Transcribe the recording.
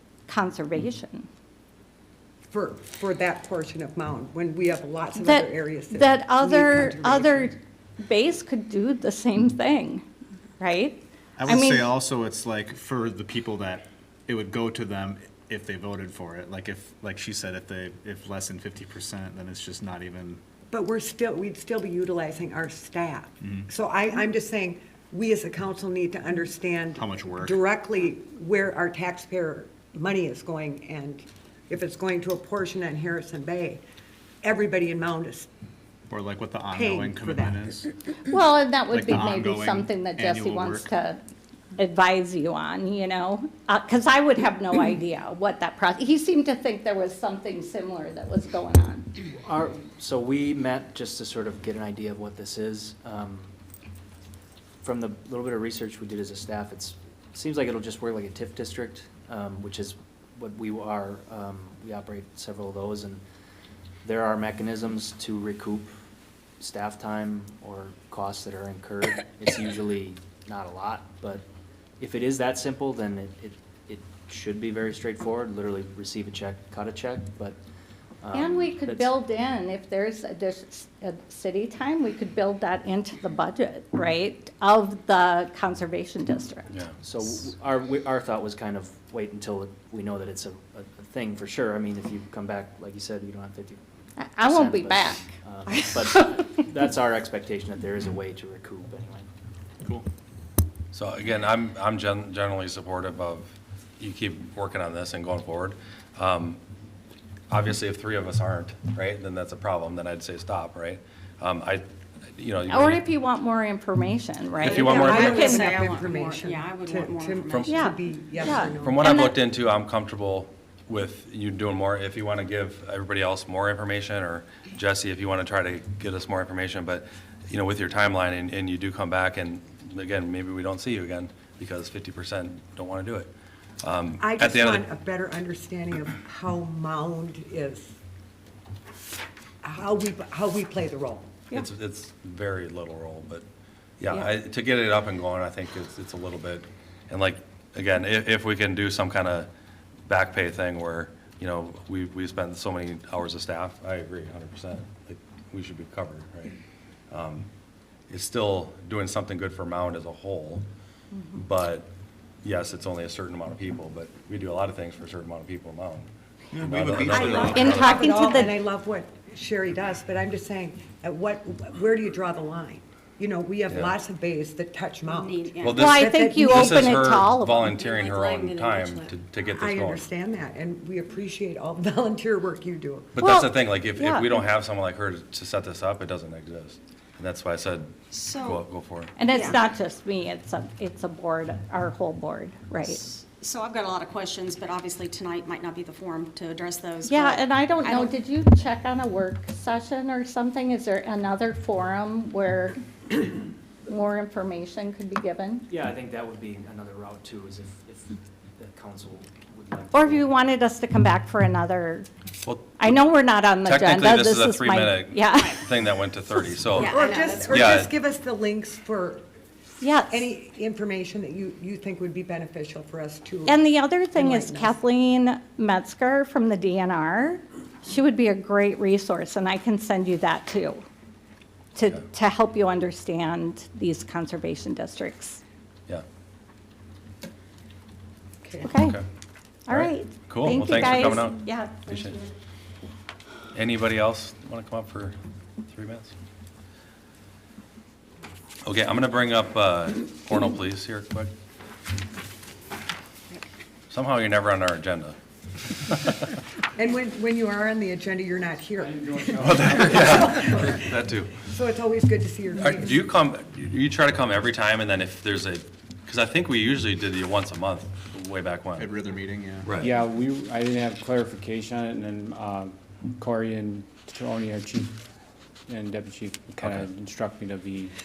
conservation. For, for that portion of Mound, when we have lots of That- other areas that. That need other, conservation? other base could do the same thing, right? I would mean, say also it's like for the people that it would go to them if they voted for it. Like if, like she said, if they, if less than fifty percent, then it's just not even. But we're still, we'd still be utilizing our staff. So I, I'm just saying, we as a council need to understand. How much work. Directly where our taxpayer money is going and if it's going to a portion on Harrison Bay, everybody in Mound is, Or like what the Paying ongoing for that. commitment is. Well, and that would like be the maybe ongoing something that Jesse annual wants work. to advise you on, you know? Because I would have no idea what that process, he seemed to think there was something similar that was going on. Our, so we met just to sort of get an idea of what this is. Um, From the little bit of research we did as a staff, it's, seems like it'll just work like a TIF district, um, which is what we are, um, we operate several of those, and there are mechanisms to recoup staff time or costs that are incurred. It's usually not a lot, but if it is that simple, then it, it, it should be very straightforward, literally receive a check, cut a check, but. um, And we could that's- build in, if there's a, dis- a city time, we could build that into the budget, right? Of the conservation district. So w- our, we- our thought was kind of wait until we know that it's a, a a thing for sure. I mean, if you come back, like you said, you don't have fifty. uh, I- I won't be back. But that's our expectation, that there is a way to recoup anyway. Cool. So again, I'm, I'm gen- generally supportive of you keep working on this and going forward. Um, Obviously, if three of us aren't, right, then that's a problem, then I'd say stop, right? Um, I, you know. Or if you want more information, right? If you want more I would information. have Yeah, I want more- information. yeah, I would to- want more to- information. Yeah. To be yes Yeah. or no. From what And I've that- looked into, I'm comfortable with you doing more. If you want to give everybody else more information, or Jesse, if you want to try to get us more information, but, you know, with your timeline, and, and you do come back, and again, maybe we don't see you again, because fifty percent don't want to do it. I at just the end of want a better understanding of how Mound is, how we, how we play the role. It's, it's very little role, but, yeah, I, to get it up and going, I think it's, it's a little bit, and like, again, if, if we can do some kind of back pay thing where, you know, we, we spend so many hours of staff, I agree hundred percent, like, we should be covered, right? Um, It's still doing something good for Mound as a whole, but, yes, it's only a certain amount of people, but we do a lot of things for a certain amount of people in Mound. we would be- I love- In I love talking it to all, the- And I love what Sherry does, but I'm just saying, at what, where do you draw the line? You know, we have Yeah. lots of bays that touch Mound. Need- yeah. Well, Well, I this- think you This is open it to all her of them. volunteering her own time to, to get this I going. understand that, and we appreciate all the volunteer work you do. But that's the Well, thing, like, if, yeah. if we don't have someone like her to- to set this up, it doesn't exist. And that's why I said, go, So- go for it. And it's Yeah. not just me, it's a, it's a board, our whole board, right? So I've got a lot of questions, but obviously tonight might not be the forum to address those. Yeah, but and I don't I know, don't- did you check on a work session or something? Is there another forum where more information could be given? Yeah, I think that would be another route too, is if, if the council would like. to- Or if you wanted us to come back for another, Well, I know we're not on the agenda. technically, this is a my- three-minute Yeah, thing that went to thirty, so, Yeah. Or know, just, that's or Yeah. just give us the links for yes. any information that you, you think would be beneficial for us to. And the other thing is Enlighten us. Kathleen Metzger from the DNR, she would be a great resource, and I can send you that too, to, to help you understand these conservation districts. yeah. Okay. Okay, Okay. all right. Cool. Well, Thank you, thanks for guys. coming out. Yeah. Appreciate it. Anybody else want to come up for three minutes? Okay, I'm going to bring up uh, Cornell Police here quick. Somehow you're never on our agenda. And when, when you are on the agenda, you're not here, That too. so it's always good to see your All right, face. Do you come, you try to come every time, and then if there's a, because I think we usually did it once a month, way back At when. Rither meeting, yeah. Right. Yeah, we, I didn't have clarification on it, and then uh, Corey and Tony, our chief and deputy chief, kind Okay. of instruct me to be,